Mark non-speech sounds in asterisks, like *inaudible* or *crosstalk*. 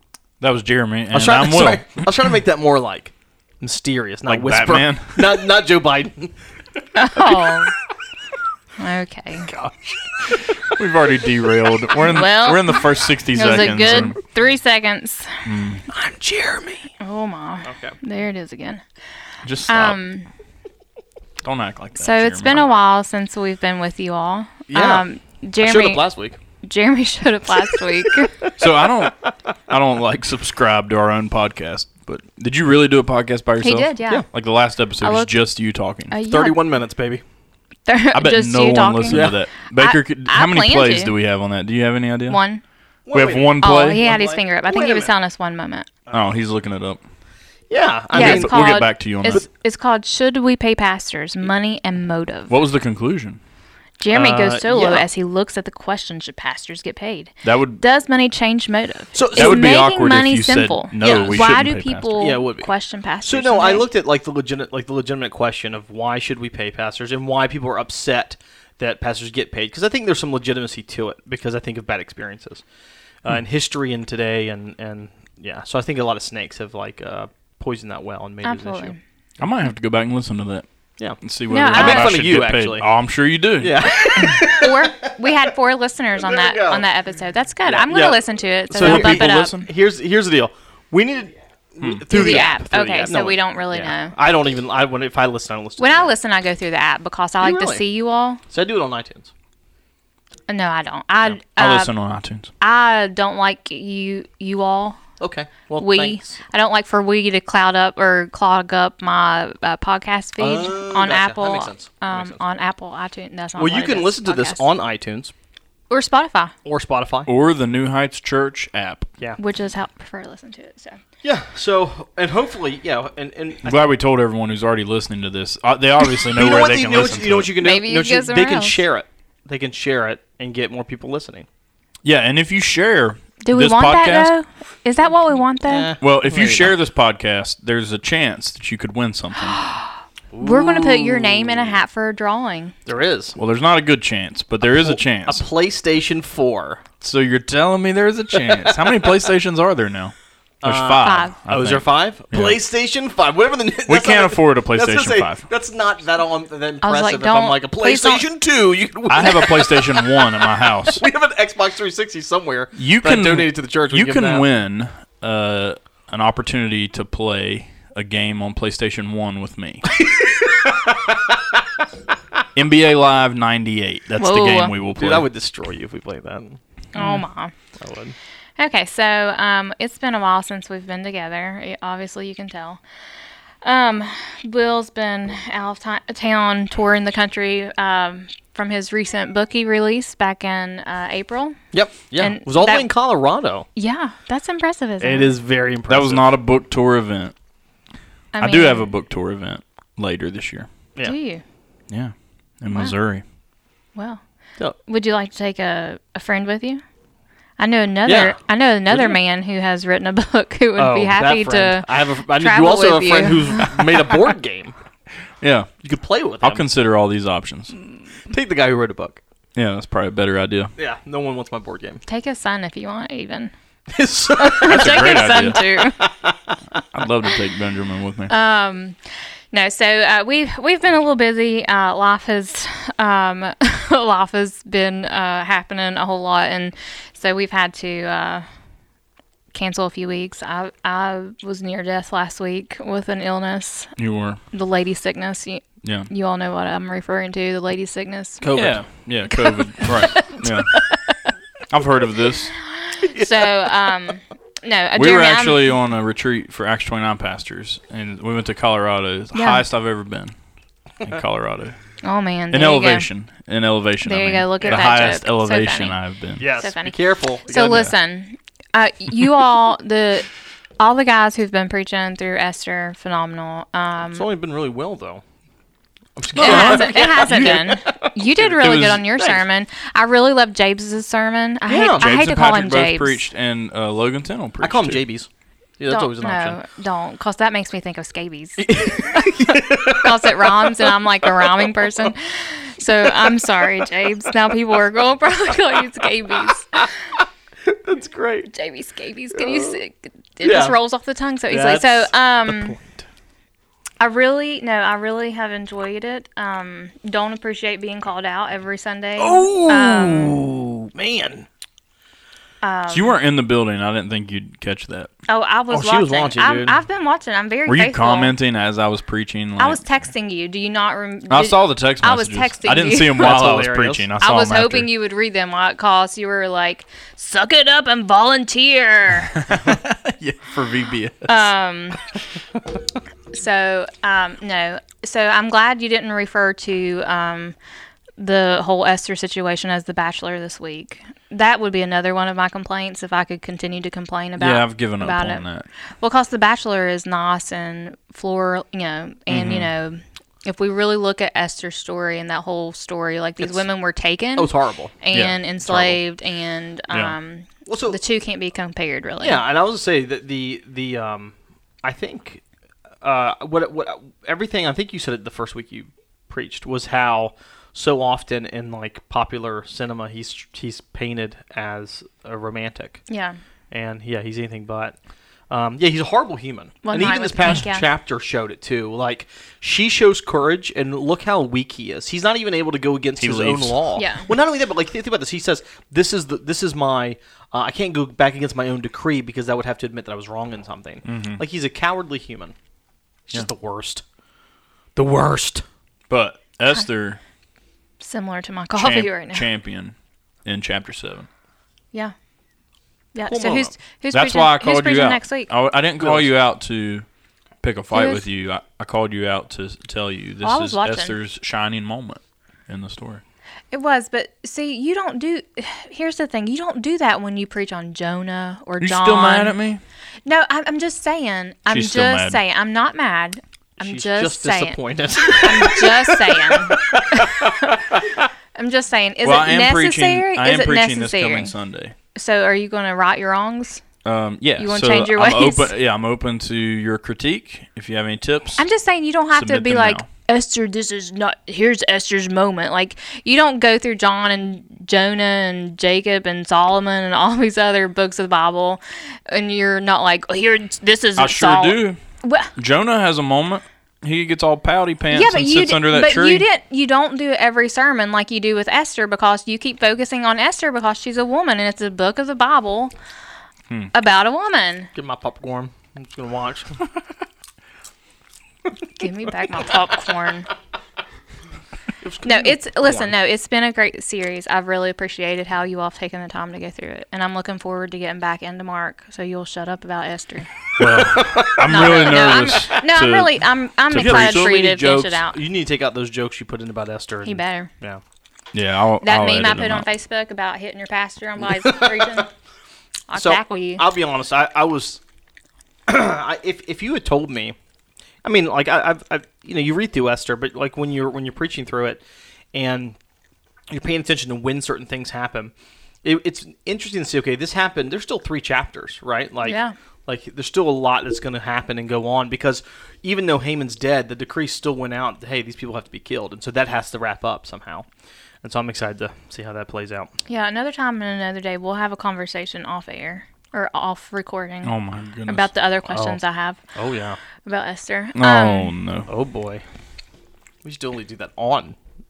That was Jeremy, and I was, trying, I'm Will. sorry, I was trying to *laughs* make that more like mysterious, not Like whisper. Batman? *laughs* Not not Joe Biden. *laughs* Oh. okay. *laughs* We've already derailed. We're in, Well, we're in the first 60 It was seconds. a good and- three seconds. I'm Jeremy. Oh, my. Okay. There it is again. just stop. Um, Don't act like that. so it's been a while since we've been with you all. Yeah. Um, I showed up Jeremy, last week. Jeremy *laughs* showed up last week. Uh, So I don't, *laughs* I don't like subscribe to our own podcast. But did you really do a podcast by yourself? did, yeah. Yeah. Like the last episode I was looked- just you talking. Uh, yeah. Thirty-one minutes, baby. I bet Just no you one talking. listened Yeah. to that. Baker, could, I how many planned plays to. do we have on that? Do you have any idea? One. We have one play. Oh, he had his play. finger up. I think Wait he a was minute. telling us one moment. Oh, he's looking it up. Yeah, I yeah, mean, it's but called, we'll get back to you on it's, that. It's called "Should We Pay Pastors? Money and Motive." What was the conclusion? Jeremy Uh, goes solo yeah. as he looks at the question: Should pastors get paid? That would- Does money change motive? So- Is That would be making awkward if money you said, simple? "No, Yeah. we Why shouldn't do pay people pastors." Yeah, it would be. question pastors? so no, I today? looked at like the legitimate, like the legitimate question of why should we pay pastors and why people are upset that pastors get paid because I think there's some legitimacy to it because I think of bad experiences uh, Hmm. and history and today and and yeah, so I think a lot of snakes have like uh, poisoned that well and made it an Absolutely. issue. *laughs* I might have to go back and listen to that Yeah, and see whether or I- not I make I fun should of you, get paid. actually. Oh, I'm sure you do. yeah. Four. we had four listeners on There that we go. on that episode. That's good. I'm going to Yeah. listen to it. So, So they'll do bump it people up. listen? Here's here's the deal. We need Hmm. through, the the app. app. through the Okay, app. so we don't really know. I don't even. I when if I listen, I don't listen. When to I the app. listen, I go through the app because I You like to Oh, really? see you all. so I do it on iTunes. No, I don't. I I uh, listen on iTunes. I don't like you you all. Okay. Well, We thanks. I don't like for we to cloud up or clog up my uh, podcast feed Oh, on gotcha. That Apple. makes sense. That Um, makes sense. on Apple iTunes. That's not. Well, what you it can is, listen to this podcast. on iTunes or Spotify, or Spotify. Or the New Heights Church app. Yeah. which is how I prefer to listen to it. So Yeah. So and hopefully, yeah. And and I'm glad we told everyone who's already listening to this. Uh, they obviously *laughs* know you know where what? they They, you can know listen what? You know what to you it. can do. Maybe You you know what you- go they somewhere can else. share it. They can share it and get more people listening. Yeah, and if you share do we this want podcast, that though? Is that what we want though? Eh, well, if you maybe share not. this podcast, there's a chance that you could win something. *gasps* We're gonna put your name in a hat for a drawing. there is well, there's not a good chance, but there is a a chance. PlayStation Four. so you're telling me there's a chance. *laughs* How many PlayStations are there now? There's five. Uh, five. I Oh, is think. there five? PlayStation Five, whatever the. *laughs* that's We not can't a- afford a that's gonna PlayStation say- 5. That's not that all that impressive. if don't- I'm like a please don't- PlayStation Two, *laughs* you can. I have a PlayStation 1 at *laughs* my house. we have an Xbox 360 somewhere. You that I can donated to the church. we You give it can out. win uh, an opportunity to play a game on PlayStation One with me. *laughs* NBA Live '98. That's Whoa. the game we will play. Dude, I would destroy you if we played that. Oh Mm. my. I would. Okay, so um, it's been a while since we've been together. Y- Obviously, you can tell. Um, Will's been out of ti- town touring the country um, from his recent book he released back in uh, April. Yep. Yeah. And it was all the that- way in Colorado. Yeah, that's impressive, isn't it? is very impressive. that was not a book tour event. I, do mean, have a book tour event later this year. Yeah. Do you? Yeah, in Missouri. Well, Yeah. would you like to take a, a friend with you? I know another. Yeah. I know another you? man who has written a *laughs* book who would Oh, be that happy to. friend. I have. A, I you travel also with have a friend you. *laughs* who's made a board game. Yeah, You could play with. I'll him. consider all these options. take the guy who wrote a book. Yeah, that's probably a better idea. Yeah. No one wants my *laughs* board game. *laughs* Take his son if you want, even. So- That's a great Take his son idea. *laughs* too. I'd love to take Benjamin with me. Um, no, so uh, we've we've been a little busy. Uh, life has um, *laughs* life has been uh, happening a whole lot, and so we've had to uh, cancel a few weeks. I I was near death last week with an illness, you were. the lady sickness. You, Yeah. you all know what I'm referring to, the lady sickness. COVID. Yeah. *laughs* Yeah. COVID. right. Yeah. I've heard of this. *laughs* So um, no, uh, we were Jeremy, I'm- actually on a retreat for Acts 29 pastors, and we went to Colorado. It's the Yeah. highest I've ever been in *laughs* Colorado. oh man, there In you go. elevation. In elevation. I There you mean. go, look at The that highest joke. So elevation funny. I've been. So Yes. funny. be careful. You So gotta- listen, uh, you all the all the guys who've been preaching through Esther, phenomenal. Um, It's only been really well though. I'm just it kidding. hasn't, it hasn't *laughs* been. You did really good was- on your thanks. sermon. I really love Jabes' sermon. I Yeah. hate, I Jabes hate to and call Patrick him both Jabes. preached, and uh, Logan Tennell preached. I call him too. JB's. Yeah, that's don't, always an option. No, don't, cause that *laughs* makes me think of scabies. cause it rhymes, and I'm like a rhyming person. So I'm sorry, James. Now people are going to probably call you scabies. That's great. Jamie scabies. Can you? s- It yeah. just rolls off the tongue so easily. So That's um. Point. I really no, I really have enjoyed it. Um, don't appreciate being called out every Sunday. Oh man, So you weren't in the building. I didn't think you'd catch that. Oh, I was Oh, watching. she was watching, I'm- dude. I've been watching. I'm very. Were you faithful. commenting as I was preaching? Like, I was texting you. Do you not remember? I saw the text I was messages. texting I didn't you. see them That's while I was hilarious. preaching. I I saw was 'em after. hoping you would read them while it cost. You were like, "Suck it up and volunteer." *laughs* yeah, for VBS. Uh, so um, no. So I'm glad you didn't refer to um, the whole Esther situation as the Bachelor this week. That would be another one of my complaints if I could continue to complain about. yeah, I've given up about on it. that. Well, because The Bachelor is nice and floral, you know, and you Mm-hmm. know, if we really look at Esther's story and that whole story, like these women were taken that was horrible. and Oh, Yeah, it's horrible. enslaved, and Yeah. um, Well, so the two can't be compared, really. Yeah, and I was gonna say that the the um, I think uh, what what everything I think you said it the first week you preached was how so often in like popular cinema he's he's painted as a romantic, yeah, and yeah, he's anything but. Um, yeah, he's a horrible human, Well, and no, I even this would think, past yeah. chapter showed it too. Like she shows courage, and look how weak he is. He's not even able to go against He his leaves. own law. Yeah. Well, not only that, but like think about this. He says, "This is the this is my uh, I can't go back against my own decree because I would have to admit that I was wrong in something." Like he's a cowardly human. Mm-hmm. He's just the worst. The worst. But Esther, similar to my coffee *laughs* champ- right now. champion in chapter seven. Yeah, yeah. Hold so on. who's who's That's preaching, why I who's called you preaching out. next week? I, I didn't call you out to pick a fight Who is- with you. I, I called you out to s- tell you this Well, I was is watching. Esther's shining moment in the story. It was, but see, you don't do. *sighs* Here's the thing: you don't do that when you preach on Jonah or You John. still mad at me? No, I'm, I'm just saying. I'm She's just still mad. saying. I'm not mad. I'm She's just, just, saying. disappointed. I'm *laughs* just saying. *laughs* I'm just saying. Is well, I it am necessary? preaching. I am Is it preaching this necessary? coming Sunday. so, are you going to right your wrongs? Um, yeah, You wanna so change your I'm ways? Open, yeah, I'm open to your critique. If you have any tips, I'm just saying you don't have to Submit be them like now. Esther. This is not. Here's Esther's moment. Like you don't go through John and Jonah and Jacob and Solomon and all *laughs* these other books of the Bible, and you're not like "Oh, here. This is. I sure Sol-" do. Well, Jonah has a moment. He gets all pouty pants yeah, but and you sits d- under that but tree. you did you don't do it every sermon like you do with Esther because you keep focusing on Esther because she's a woman and it's a book of the Bible Hmm. about a woman. Get my popcorn. I'm just *laughs* gonna watch. Give me back my popcorn. No, it's listen. No, it's been a great series. I've really appreciated how you all have taken the time to go through it, and I'm looking forward to getting back into Mark. So you'll shut up about *laughs* Esther. *laughs* Well, I'm No, really no, no, I'm- nervous. No, to- I'm really, I'm, I'm to excited for preach. So you many to finish it jokes. out. You need to take out those jokes you put in about Esther. And, You better. Yeah. Yeah, I'll, That I'll meme edit I them put on out. Facebook about hitting your pastor *laughs* on by his preaching. I'll tackle you. I'll be honest. I, I was, *clears throat* I, if if you had told me, I mean, like I, I've, I've, you know, you read through Esther, but like when you're when you're preaching through it, and you're paying attention to when certain things happen, it, it's interesting to see. Okay, this happened. There's still three chapters, right? Like, Yeah. like there's still a lot that's going to happen and go on because even though Haman's dead, the decree still went out. that, Hey, these people have to be killed, and so that has to wrap up somehow. And so I'm excited to see how that plays out. yeah, another time and another day, we'll have a conversation off air or off recording Oh my goodness. about the other questions I have Oh yeah. about Esther. oh Um, no, Oh boy. We should only do that on